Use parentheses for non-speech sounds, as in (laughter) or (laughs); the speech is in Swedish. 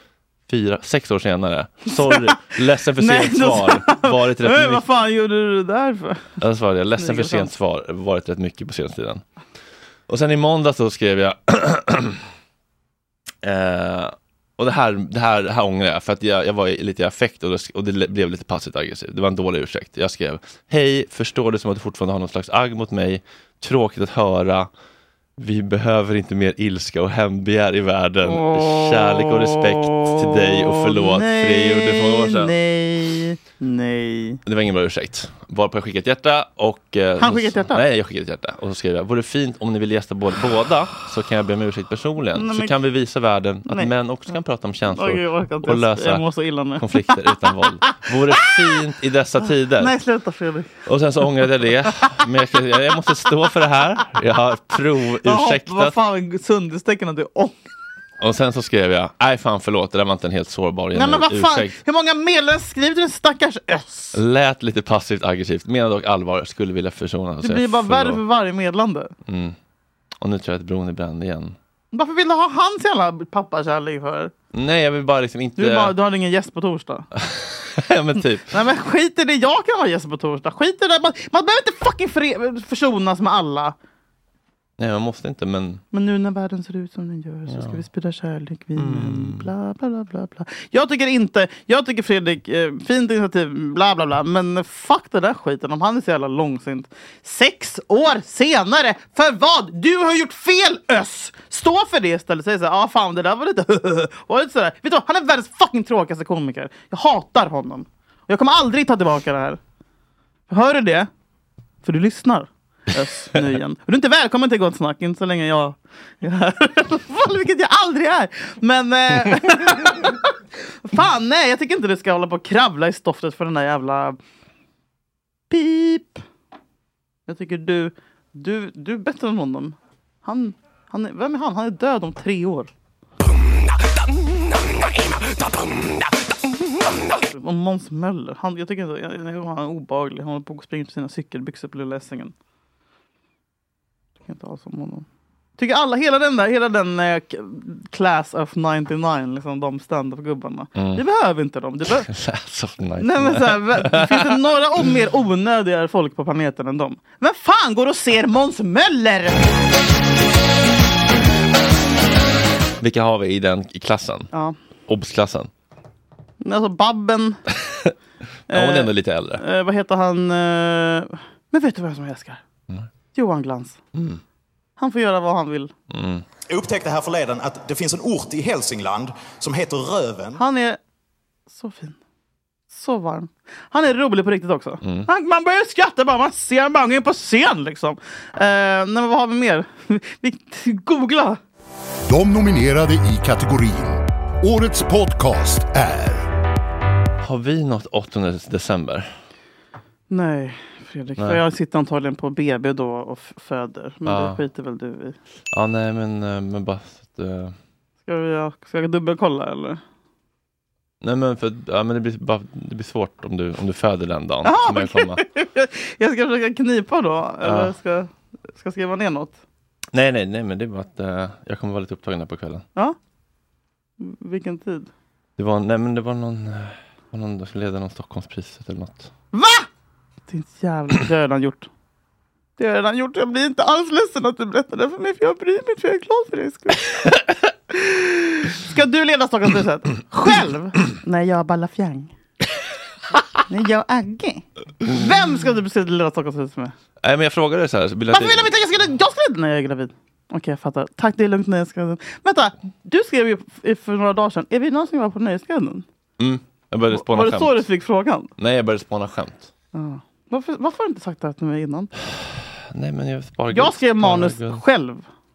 Fyra, sex år senare. (laughs) Sorry, ledsen för Nej, sent då svar. Varit (laughs) rätt Men mycket. Äh, vad fan gjorde du det där för? Ja, Då svarade jag ledsen för Intressant. sent svar, varit rätt mycket på senaste tiden. Och sen i måndag så skrev jag (clears throat) eh, Och det här, det, här, det här ångrar jag, för att jag, jag var i- lite i affekt och, då, sk- och det le- blev lite passivt aggressivt. Det var en dålig ursäkt. Jag skrev Hej, förstår det som att du fortfarande har någon slags agg mot mig. Tråkigt att höra. Vi behöver inte mer ilska och hämndbegär i världen. Kärlek och respekt till dig och förlåt för det jag gjorde för några år sedan. Nej, nej. Det var ingen bra ursäkt. Varpå jag skickade ett hjärta och... eh, Han skickade ett hjärta? Nej, jag skickade ett hjärta. Och så skrev jag, vore fint om ni vill gästa båda, båda så kan jag be om ursäkt personligen. Nej, så men- kan vi visa världen att Nej. män också kan prata om känslor Åh, gud, jag orkar inte. och Jag lösa mår så illa nu. konflikter (laughs) utan våld. Vore fint i dessa tider. Nej, sluta Fredrik. Och sen så ångrade jag det. Men jag, kan- jag måste stå för det här. Jag har (laughs) Jag hopp- Vad provursäktat. fan, sundestecken att du ångrar Och sen så skrev jag, nej fan förlåt, det där var inte en helt sårbar Nej men genuin vad fan, ursäkt. hur många meddelanden skriver du den stackars S? Lät lite passivt aggressivt, menade dock allvar, skulle vilja försona. Det blir Alltså, bara värre för varje meddelande. Mm. Och nu tror jag att bron är bränd igen. Varför vill du ha hans jävla pappakärlek för? Nej, jag vill bara liksom inte... Du, är (laughs) bara, du har ingen gäst på torsdag. ja, men typ. Nej men skit i det, jag kan vara gäst på torsdag. Skit i det, man, man behöver inte fucking fre- försonas med alla. Nej, man måste inte, men (laughs) Men nu när världen ser ut som den gör så ska vi sprida kärlek, vi män, Mm. bla bla bla bla bla. Jag tycker inte, jag tycker Fredrik, eh, fint initiativ, bla bla bla. Men fuck den där skiten om han är så jävla långsint. Sex år senare, för vad? Du har gjort fel öss! Stå för det istället, säg såhär, ja ah, fan det där var lite, (laughs) var lite sådär. Vet du vad? han är världens fucking tråkigaste komiker. Jag hatar honom. Och jag kommer aldrig ta tillbaka det här. Hör du det? För du lyssnar. Öss, nu igen. Du är inte välkommen till Gott Snack, inte så länge jag är här. Fan, (laughs) Vilket jag aldrig är! Men... Eh, (laughs) fan nej, jag tycker inte du ska hålla på och kravla i stoftet för den där jävla... Pip! Jag tycker du, du, du är bättre än honom. Han, han, är- vem är han? Han är död om tre år. Och Måns Möller, han, jag tycker inte, jag, jag, tycker han är obehaglig. Han håller på och springer på sina cykelbyxor på Lilla Essingen. Tycker inte alls om honom. Tycker alla, hela den där, hela den eh, k- class of 99, liksom de standup-gubbarna. Mm. Vi behöver inte dem. Det be- Class of night. Nej, men så här, vä- finns det några o- mer onödigare folk på planeten än dem? Vem fan går och ser Måns Möller? Vilka har vi i den i klassen? Ja. Obs-klassen. Alltså Babben. Ja, hon är Eh, ändå lite äldre. Eh, vad heter han? Eh, men vet du vem som jag älskar? Johan Glans. Mm. Han får göra vad han vill. Jag upptäckte här förleden att det finns en ort i Hälsingland som heter Röven. Han är så fin. Så varm. Han är rolig på riktigt också. Mm. Han, man börjar skratta bara man ser honom bara gå in på scen liksom. Eh, nej, men vad har vi mer? (laughs) vi, googla! De nominerade i kategorin Årets podcast är Har vi något 8 december? Nej, Fredrik. Nej. För jag sitter antagligen på BB då och f- föder. Men Ja. det skiter väl du i. Ja, nej, men, eh, men bara så att, eh, Ska, vi, ska jag dubbelkolla eller? Nej, men för att- ja, men det blir, bara, det blir svårt om du, om du föder den dagen. Jaha, som jag okej. kommer. (laughs) jag ska försöka knipa då. Eller Ja. ska, ska jag skriva ner något? Nej, nej, nej, men det var att eh, jag kommer vara lite upptagen här på kvällen. Ja. M- Vilken tid? Det var, nej, men det var någon, eh, var någon som ledde någon Stockholmspriset eller något. Din jävla... (clears throat) Det har jag redan gjort. Det har jag redan gjort. Jag blir inte alls ledsen att du berättar det för mig. För jag bryr mig. För jag är glad för din skull. Ska du leda Stockholmspriset? Själv? Nej, jag är Balafjang. Nej, jag är Agge. Vem ska du leda Stockholmspriset med? Nej, men jag frågade så här. Så vill jag att Varför vill de inte att jag ska... Jag ska inte när jag är gravid. Okej, jag fattar. Tack, det är lugnt. Nöjesguiden. Vänta, du skrev ju f- för några dagar sedan. Är vi någon som var på Nöjesguiden? Mm, jag började spåna Var det skämt. så du fick frågan? Nej, jag började spåna skämt. Ja. Varför, varför har du inte sagt det här till mig innan? Nej, men jag bara Jag skrev manus själv.